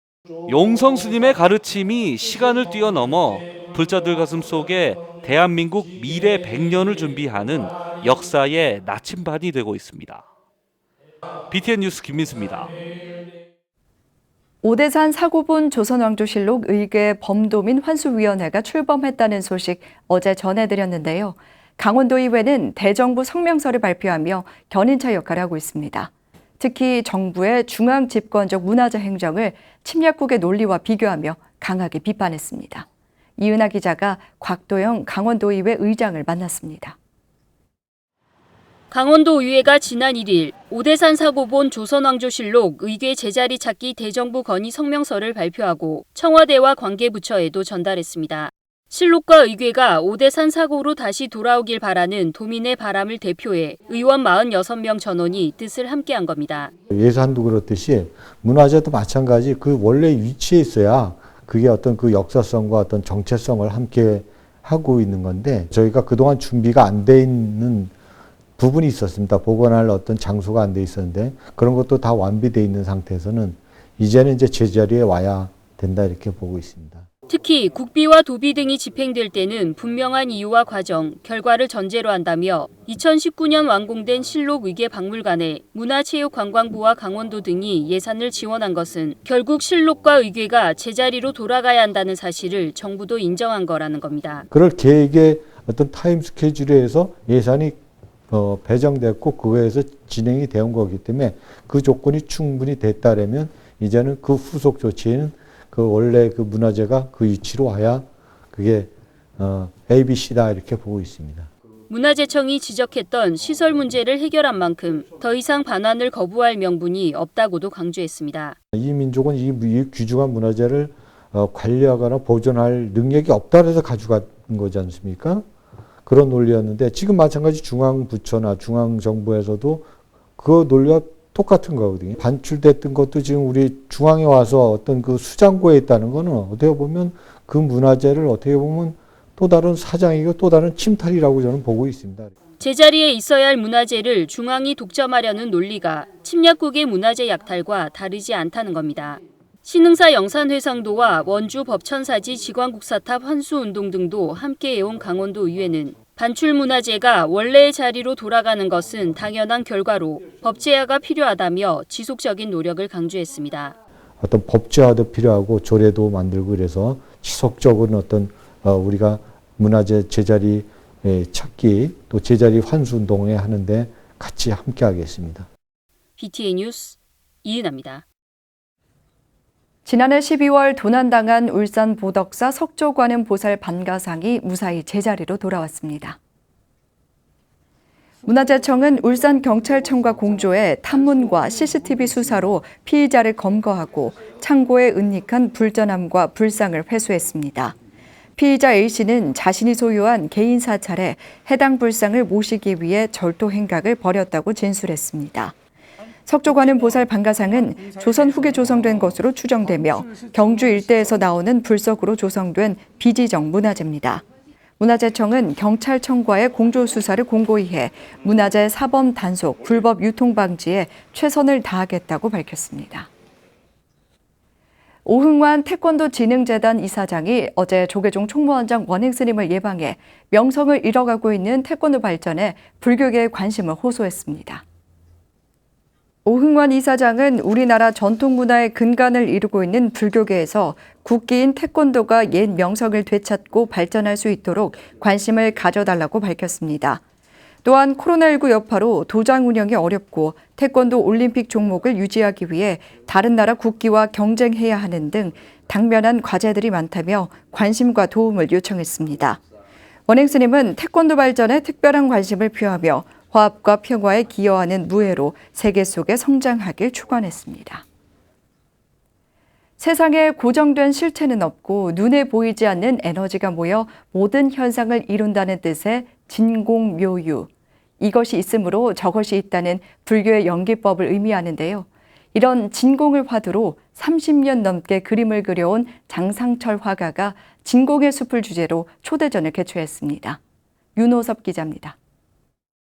용성 스님의 가르침이 시간을 뛰어넘어 불자들 가슴 속에 대한민국 미래 100년을 준비하는 역사의 나침반이 되고 있습니다. BTN 뉴스 김민수입니다. 오대산 사고본 조선왕조실록 의궤 범도민 환수위원회가 출범했다는 소식 어제 전해드렸는데요. 강원도의회는 대정부 성명서를 발표하며 견인차 역할을 하고 있습니다. 특히 정부의 중앙 집권적 문화재 행정을 침략국의 논리와 비교하며 강하게 비판했습니다. 이은하 기자가 곽도영 강원도의회 의장을 만났습니다. 강원도 의회가 지난 1일 오대산 사고본 조선왕조실록 의궤 제자리 찾기 대정부 건의 성명서를 발표하고 청와대와 관계부처에도 전달했습니다. 실록과 의궤가 오대산 사고로 다시 돌아오길 바라는 도민의 바람을 대표해 의원 46명 전원이 뜻을 함께한 겁니다. 예산도 그렇듯이 문화재도 마찬가지 그 원래 위치에 있어야 그게 어떤 그 역사성과 어떤 정체성을 함께 하고 있는 건데 저희가 그동안 준비가 안 돼 있는 부분이 있었습니다. 보관할 어떤 장소가 안 돼 있었는데 그런 것도 다 완비돼 있는 상태에서는 이제는 이제 제자리에 와야 된다 이렇게 보고 있습니다. 특히 국비와 도비 등이 집행될 때는 분명한 이유와 과정, 결과를 전제로 한다며 2019년 완공된 실록 의계 박물관에 문화체육관광부와 강원도 등이 예산을 지원한 것은 결국 실록과 의궤가 제자리로 돌아가야 한다는 사실을 정부도 인정한 거라는 겁니다. 그럴 계획의 어떤 타임 스케줄에 서 예산이 어, 배정됐고 그거에서 진행이 되온 거기 때문에 그 조건이 충분히 됐다라면 이제는 그 후속 조치에는 그 원래 그 문화재가 그 위치로 와야 그게 어, ABC다 이렇게 보고 있습니다. 문화재청이 지적했던 시설 문제를 해결한 만큼 더 이상 반환을 거부할 명분이 없다고도 강조했습니다. 이 민족은 이, 이 귀중한 문화재를 어, 관리하거나 보존할 능력이 없다 해서 가져간 거지 않습니까? 그런 논리였는데 지금 마찬가지 중앙부처나 중앙정부에서도 그 논리와 똑같은 거거든요. 반출됐던 것도 지금 우리 중앙에 와서 어떤 그 수장고에 있다는 거는 어떻게 보면 그 문화재를 어떻게 보면 또 다른 사장이고 또 다른 침탈이라고 저는 보고 있습니다. 제자리에 있어야 할 문화재를 중앙이 독점하려는 논리가 침략국의 문화재 약탈과 다르지 않다는 겁니다. 신흥사 영산회상도와 원주 법천사지 직왕국사탑 환수운동 등도 함께 해온 강원도 의회는 반출 문화재가 원래의 자리로 돌아가는 것은 당연한 결과로 법제화가 필요하다며 지속적인 노력을 강조했습니다. 어떤 법제화도 필요하고 조례도 만들고 그래서 지속적인 어떤 어, 우리가 문화재 제자리 예, 찾기 또 제자리 환수 운동에 하는데 같이 함께 하겠습니다. BTN 뉴스 이은아입니다. 지난해 12월 도난당한 울산 보덕사 석조관음 보살 반가상이 무사히 제자리로 돌아왔습니다. 문화재청은 울산경찰청과 공조해 탐문과 CCTV 수사로 피의자를 검거하고 창고에 은닉한 불전함과 불상을 회수했습니다. 피의자 A씨는 자신이 소유한 개인 사찰에 해당 불상을 모시기 위해 절도 행각을 벌였다고 진술했습니다. 석조관은 보살 방가상은 조선 후기 조성된 것으로 추정되며 경주 일대에서 나오는 불석으로 조성된 비지정 문화재입니다. 문화재청은 경찰청과의 공조 수사를 공고히 해 문화재 사범 단속, 불법 유통 방지에 최선을 다하겠다고 밝혔습니다. 오흥환 태권도 진흥재단 이사장이 어제 조계종 총무원장 원행 스님을 예방해 명성을 잃어가고 있는 태권도 발전에 불교계의 관심을 호소했습니다. 오흥환 이사장은 우리나라 전통 문화의 근간을 이루고 있는 불교계에서 국기인 태권도가 옛 명성을 되찾고 발전할 수 있도록 관심을 가져달라고 밝혔습니다. 또한 코로나19 여파로 도장 운영이 어렵고 태권도 올림픽 종목을 유지하기 위해 다른 나라 국기와 경쟁해야 하는 등 당면한 과제들이 많다며 관심과 도움을 요청했습니다. 원행 스님은 태권도 발전에 특별한 관심을 표하며 화합과 평화에 기여하는 무예로 세계 속에 성장하길 축원했습니다. 세상에 고정된 실체는 없고 눈에 보이지 않는 에너지가 모여 모든 현상을 이룬다는 뜻의 진공묘유. 이것이 있으므로 저것이 있다는 불교의 연기법을 의미하는데요. 이런 진공을 화두로 30년 넘게 그림을 그려온 장상철 화가가 진공의 숲을 주제로 초대전을 개최했습니다. 윤호섭 기자입니다.